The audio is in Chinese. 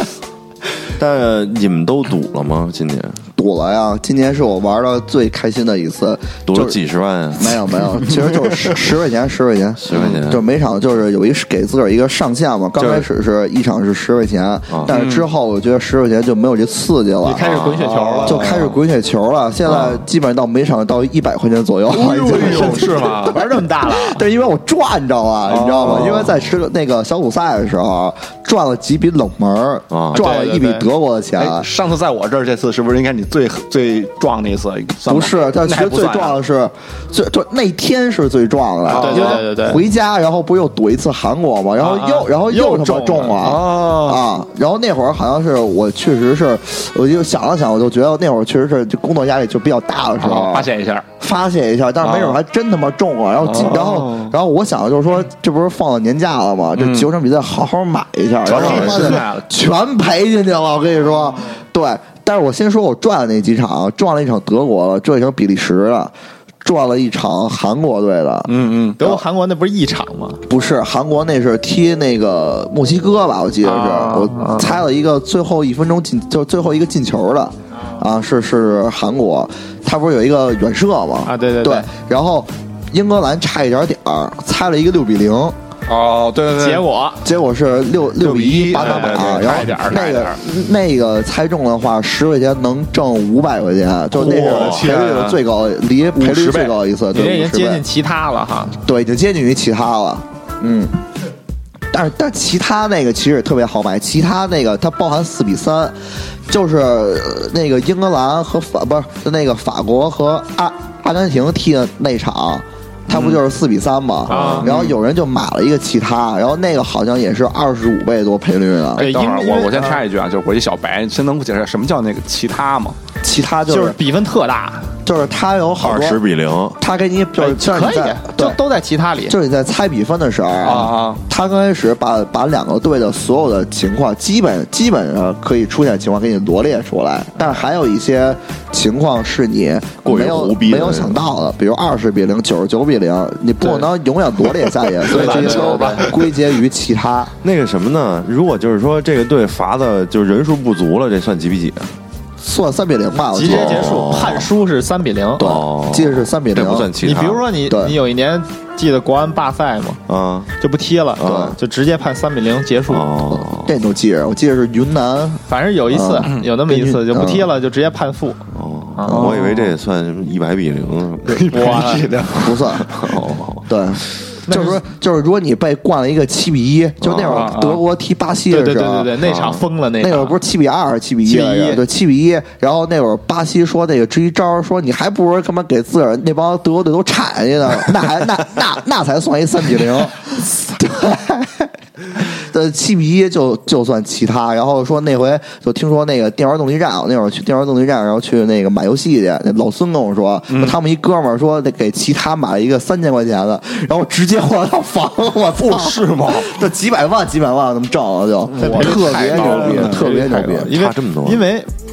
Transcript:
但你们都赌了吗？今年赌了呀！今年是我玩的最开心的一次，赌了就是几十万啊？没有没有，其实就是十十块钱，十块钱，十块钱就每场就是有一给自个儿一个上限嘛。刚开始是一场是十块钱，但是之后我觉得十块钱就没有这刺激了，啊你开始滚雪球了，就开始滚雪球了。现在基本上到每场到一百块钱左右，已经是是吗？玩这么大了， 但是因为我赚着了，你知道哦吗？因为在吃那个小组赛的时候赚了几笔冷门儿啊，赚了一笔哦对对对德国的钱。啊哎，上次在我这儿，这次是不是应该你最最壮的一次？算不吗是，但那其还实不最算啊壮的是，最就那天是最壮的。哦对对对对对回家然后不又赌一次韩国嘛，然后啊又然后又他妈中中了哦了啊！然后那会儿好像是我确实是，我就想了想，我就觉得那会儿确实是就工作压力就比较大的时候哦好，发泄一下。发泄一下，但是没准还真他妈中了。然后今，然后，然后我想的就是说，这不是放了年假了吗？这九场比赛好好买嗯一下，然后他妈找找人的买了全赔进去了。我跟你说，对。但是我先说，我赚了那几场，赚了一场德国的，赚一场比利时的，赚了一场韩国队的，嗯德国韩国那不是一场吗？不是韩国那是踢那个墨西哥吧？我记得是，啊我猜了一个最后一分钟进，就最后一个进球的，啊，是是韩国，他不是有一个远射吗？啊对对对对，然后英格兰差一点点儿，猜了一个六比零，嗯，哦，对对对，结果结果是六六比比一一巴拿对对马，对然差一点后儿差那一点个儿那个猜中的话，十块钱能挣五百块钱，就那哇是赔天率啊最高，离赔率50最倍高一次，你对，这已经50倍接近其他了哈，对，已经接近于其他了。嗯，但是但其他那个其实也特别好买，其他那个它包含四比三，就是呃那个英格兰和法不是那个法国和阿阿根廷踢的那场。他不就是四比三吗？啊然后有人就买了一个其他，然后那个好像也是二十五倍多赔率呢。对哎，等会儿因为我我先插一句啊，就是我一小白，先能解释什么叫那个其他吗？其他就就是是比分特大，哎就是他有好二十多，比零，他给你就是就是可你以在就对，都在其他里。就是你在猜比分的时候啊啊，他刚开始把把两个队的所有的情况，基本基本上可以出现的情况给你罗列出来，但是还有一些情况是你过于没有胡逼的没有想到的，比如二十比零、九十九比零，你不能永远罗列下去，所以这篮些球吧归结于其他。那个什么呢？如果就是说这个队罚的就人数不足了，这算几比几啊？算三比零吧，我直记接得结束，判输是三比零。哦对哦，记得是三比零，这不算其你他。比如说你对你有一年记得国安罢赛嘛，啊，就不踢了，嗯对就直接判三比零结束。哦，这你都记着，我记得是云南反正有一次嗯有那么一次根据就不踢了，就直接判 负。哦，我以为这也算什么哦一百比零。我不 算，对。就是说，就是如果你被灌了一个七比一，就那会啊啊儿德国踢巴西对的对时对候对，对，那场疯了，那啊那会儿场不是七比二、七比一7比来着， 1对，七比一。然后那会儿巴西说那个支一招儿，说你还不如他妈给自个儿那帮德国队都铲下去呢，那还那那那才算一三比零。对，对，七比一就就算其他。然后说那回就听说那个电玩动力站，我那会儿去电玩动力站，然后去那个买游戏去。那老孙跟我说，他们一哥们儿说得给其他买了一个三千块钱的，然后直接换套房，我操，是吗？这几百万几百万怎么挣啊？就我特别牛了逼，特别牛逼。因为差这么多因为